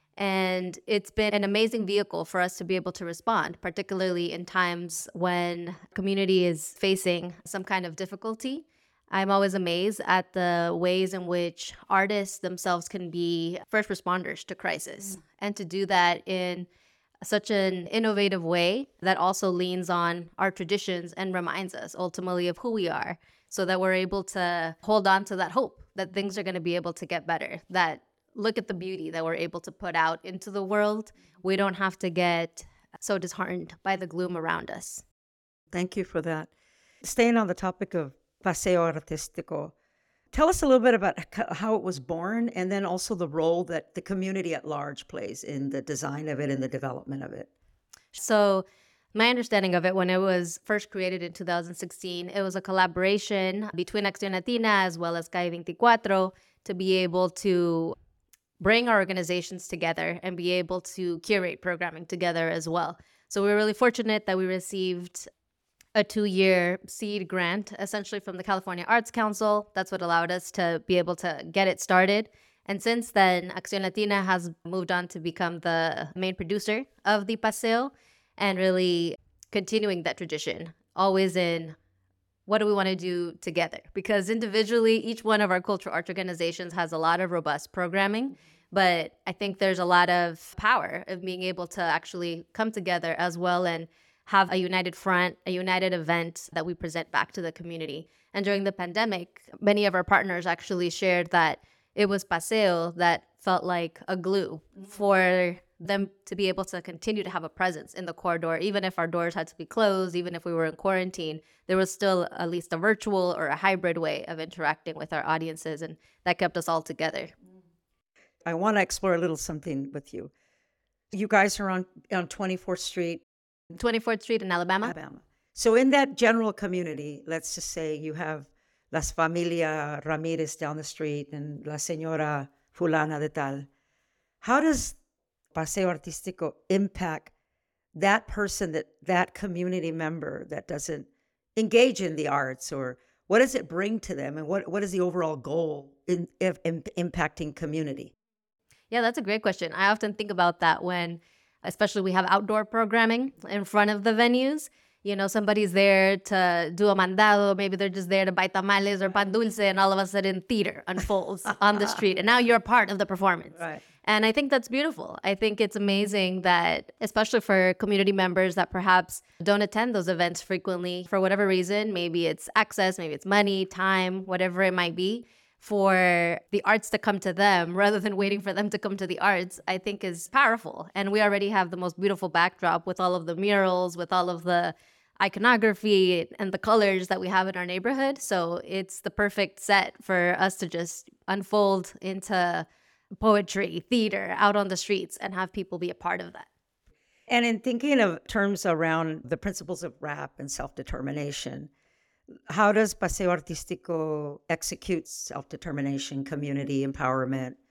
And it's been an amazing vehicle for us to be able to respond, particularly in times when community is facing some kind of difficulty I'm always amazed at the ways in which artists themselves can be first responders to crisis mm. and to do that in such an innovative way that also leans on our traditions and reminds us ultimately of who we are so that we're able to hold on to that hope that things are going to be able to get better that look at the beauty that we're able to put out into the world we don't have to get so disheartened by the gloom around us thank you for that staying on the topic of Paseo Artístico. Tell us a little bit about how it was born and then also the role that the community at large plays in the design of it and the development of it. So, my understanding of it when it was first created in 2016, it was a collaboration between Acción Latina as well as Calle 24 to be able to bring our organizations together and be able to curate programming together as well. So we were really fortunate that we received a two year seed grant, essentially from the California Arts Council. That's what allowed us to be able to get it started. And since then, Acción Latina has moved on to become the main producer of the Paseo and really continuing that tradition, always in what do we want to do together? Because individually, each one of our cultural arts organizations has a lot of robust programming. But I think there's a lot of power of being able to actually come together as well and have a united front, a united event that we present back to the community. And during the pandemic, many of our partners actually shared that it was Paseo that felt like a glue mm. for them to be able to continue to have a presence in the corridor, even if our doors had to be closed, even if we were in quarantine, there was still at least a virtual or a hybrid way of interacting with our audiences. And that kept us all together. I want to explore a little something with you. You guys are on, on 24th Street 24th Street in Alabama. Alabama. So in that general community, let's just say you have Las Familia Ramirez down the street and La Señora Fulana de Tal. How does Paseo Artístico impact that person, that that community member that doesn't engage in the arts, or what does it bring to them, and what what is the overall goal in, in impacting community? Yeah, that's a great question. I often think about that when especially we have outdoor programming in front of the venues. You know, somebody's there to do a mandado, maybe they're just there to buy tamales or pan dulce, and all of a sudden theater unfolds on the street, and now you're a part of the performance. Right. And I think that's beautiful. I think it's amazing that, especially for community members that perhaps don't attend those events frequently for whatever reason, maybe it's access, maybe it's money, time, whatever it might be, for the arts to come to them rather than waiting for them to come to the arts, I think is powerful. And we already have the most beautiful backdrop with all of the murals, with all of the iconography and the colors that we have in our neighborhood. So it's the perfect set for us to just unfold into poetry, theater out on the streets and have people be a part of that. And in thinking of terms around the principles of rap and self determination, how does Paseo Artístico execute self determination, community empowerment?